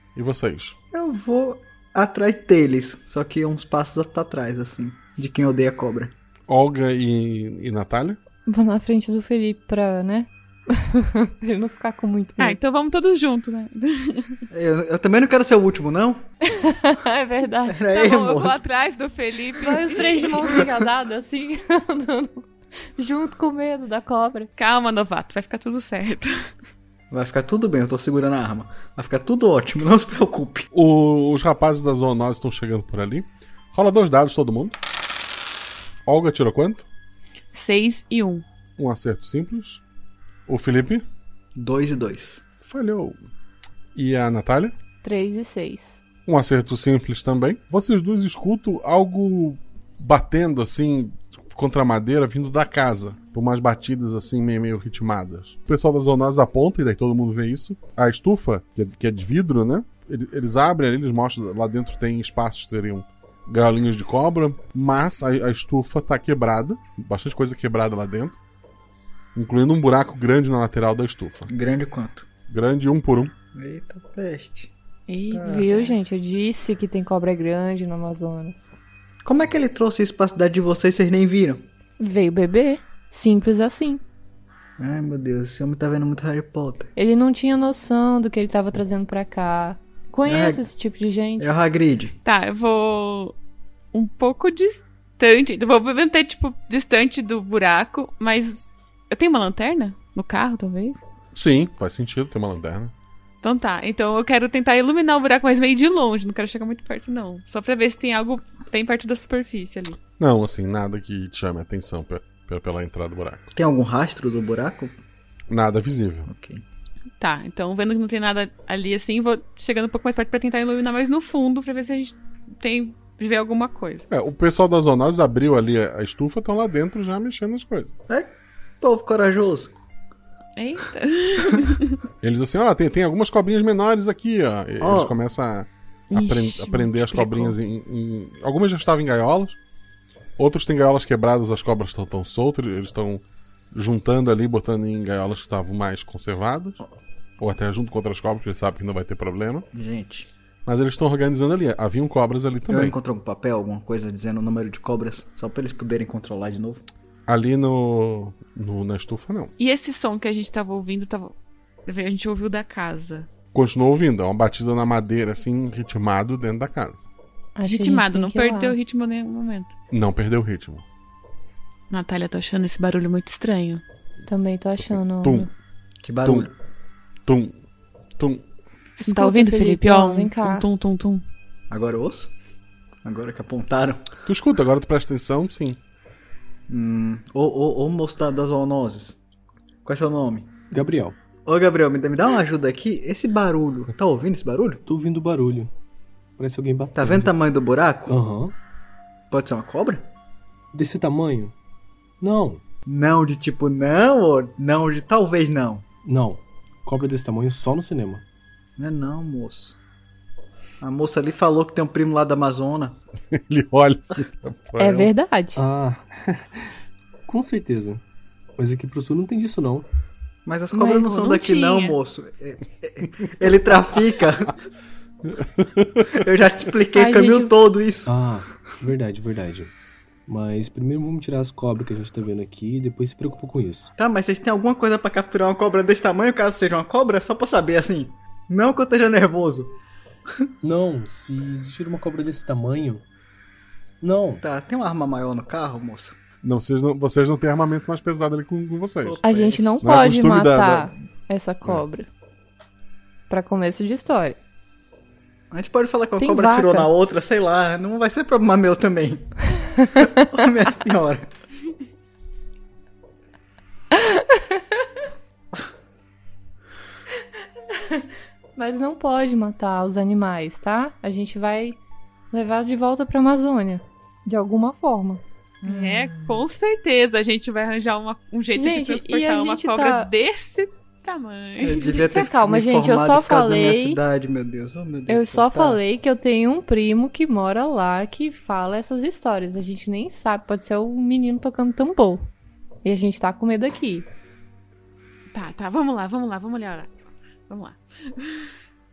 E vocês? Eu vou atrás deles, só que uns passos pra trás, assim, de quem odeia a cobra. Olga e, e Natália? Vou na frente do Felipe pra, né? Ele não ficar com muito Ah, medo. então vamos todos juntos, né? Eu, eu também não quero ser o último, não? é verdade. Tá Peraí, bom, eu amor. vou atrás do Felipe. Vai os três de mãozinha dada, assim, andando junto com medo da cobra. Calma, novato, vai ficar tudo certo. Vai ficar tudo bem, eu tô segurando a arma. Vai ficar tudo ótimo, não se preocupe. O- os rapazes da zoonose estão chegando por ali. Rola dois dados todo mundo. Olga tirou quanto? Seis e um. Um acerto simples. O Felipe? Dois e dois. Falhou. E a Natália? 3 e 6. Um acerto simples também. Vocês dois escutam algo batendo assim contra a madeira vindo da casa. Por umas batidas assim meio, meio ritmadas. O pessoal das zonas aponta, e daí todo mundo vê isso. A estufa, que é, que é de vidro, né? Ele- Eles abrem ali, eles mostram. Lá dentro tem espaços que teriam galinhos de cobra. Mas a, a estufa tá quebrada. Bastante coisa quebrada lá dentro. Incluindo um buraco grande na lateral da estufa. Grande quanto? Grande um por um. Eita, peste. Ah, tá. Viu, gente? Eu disse que tem cobra grande no Amazonas. Como é que ele trouxe isso pra cidade de vocês e vocês nem viram? Veio bebê. Simples assim. Ai, meu Deus, esse homem tá vendo muito Harry Potter. Ele não tinha noção do que ele tava trazendo pra cá. Conhece É. esse tipo de gente? É o Hagrid. Tá, eu vou um pouco distante. Eu Vou manter, tipo, distante do buraco, mas. Eu tenho uma lanterna? No carro, talvez? Sim, faz sentido ter uma lanterna. Então tá. Então eu quero tentar iluminar o buraco, mas meio de longe. Não quero chegar muito perto, não. Só pra ver se tem algo bem perto da superfície ali. Não, assim, nada que te chame a atenção pe- pe- pela entrada do buraco. Tem algum rastro do buraco? Nada visível. Ok. Tá, então vendo que não tem nada ali assim, vou chegando um pouco mais perto pra tentar iluminar mais no fundo pra ver se a gente tem vê alguma coisa. É, o pessoal das zoonoses abriu ali a estufa, estão lá dentro já mexendo nas coisas. É, povo corajoso. Eita. Eles assim, ó, tem, tem algumas cobrinhas menores aqui, ó. E Eles Ó. começam a apren- Ixi, a prender as multiplicou. cobrinhas em, em- Algumas já estavam em gaiolas, outros têm gaiolas quebradas, as cobras estão tão soltas, eles estão juntando ali, botando em gaiolas que estavam mais conservadas. Ou até junto com outras cobras, porque eles sabem que não vai ter problema. Gente. Mas eles estão organizando ali. Haviam cobras ali Eu também. encontrei algum papel, alguma coisa dizendo o número de cobras, só pra eles poderem controlar de novo. Ali no, no- na estufa, não. E esse som que a gente tava ouvindo, tava... a gente ouviu da casa. Continuou ouvindo, é uma batida na madeira, assim, ritmado dentro da casa. Acho que a gente Ritmado, tem não que ir lá. perdeu o ritmo em nenhum momento. Não perdeu o ritmo. Natália, tô achando esse barulho muito estranho. Também tô achando. Assim, Tum. Que barulho. Tum. Tum. Você não tá ouvindo, Felipe? Ó, vem um, cá. um tum, tum, tum. Agora eu ouço? Agora que apontaram. Tu escuta, agora tu presta atenção, sim. Hum, ô, ô, ô moço da- das zoonoses. Qual é seu nome? Gabriel. Ô, Gabriel, me dá, me dá uma ajuda aqui. Esse barulho, tá ouvindo esse barulho? Tô ouvindo o barulho. Parece alguém batendo. Tá vendo o tamanho do buraco? Aham. Pode ser uma cobra? Desse tamanho? Não. Não de tipo não ou não de talvez não? Não. Cobra desse tamanho só no cinema. Não é não, moço. A moça ali falou que tem um primo lá da Amazônia. Ele olha assim pra É ela. verdade. Ah. Com certeza. Mas aqui pro sul não tem disso, não. Mas as Mas cobras não são não daqui não, tinha. moço. É- é- Ele trafica. Eu já te expliquei o caminho todo isso. Ah, verdade, verdade. Mas primeiro vamos tirar as cobras que a gente tá vendo aqui e depois se preocupa com isso. Tá, mas vocês têm alguma coisa pra capturar uma cobra desse tamanho, caso seja uma cobra? Só pra saber, assim. Não que eu esteja nervoso. Não, se existir uma cobra desse tamanho. Não. Tá, tem uma arma maior no carro, moça? Não, vocês não, vocês não têm armamento mais pesado ali com, com vocês. A gente não, é pode costume matar da- da- essa cobra. Pra começo de história. A gente pode falar que uma Tem cobra tirou vaca. na outra, sei lá. Não vai ser problema meu também. Ô, minha senhora. Mas não pode matar os animais, tá? A gente vai levar de volta pra Amazônia. De alguma forma. É, com certeza a gente vai arranjar uma- um jeito Gente, de e a transportar uma gente cobra tá- desse tamanho. Eu devia Se ter acalma, me gente, eu informado só e ficado na minha falei- cidade, meu Deus. Oh, meu Deus Eu do só céu, tá. falei que eu tenho um primo que mora lá que fala essas histórias. A gente nem sabe, pode ser um menino tocando tambor. E a gente tá com medo aqui. Tá, tá, vamos lá, vamos lá, vamos olhar lá. Vamos lá.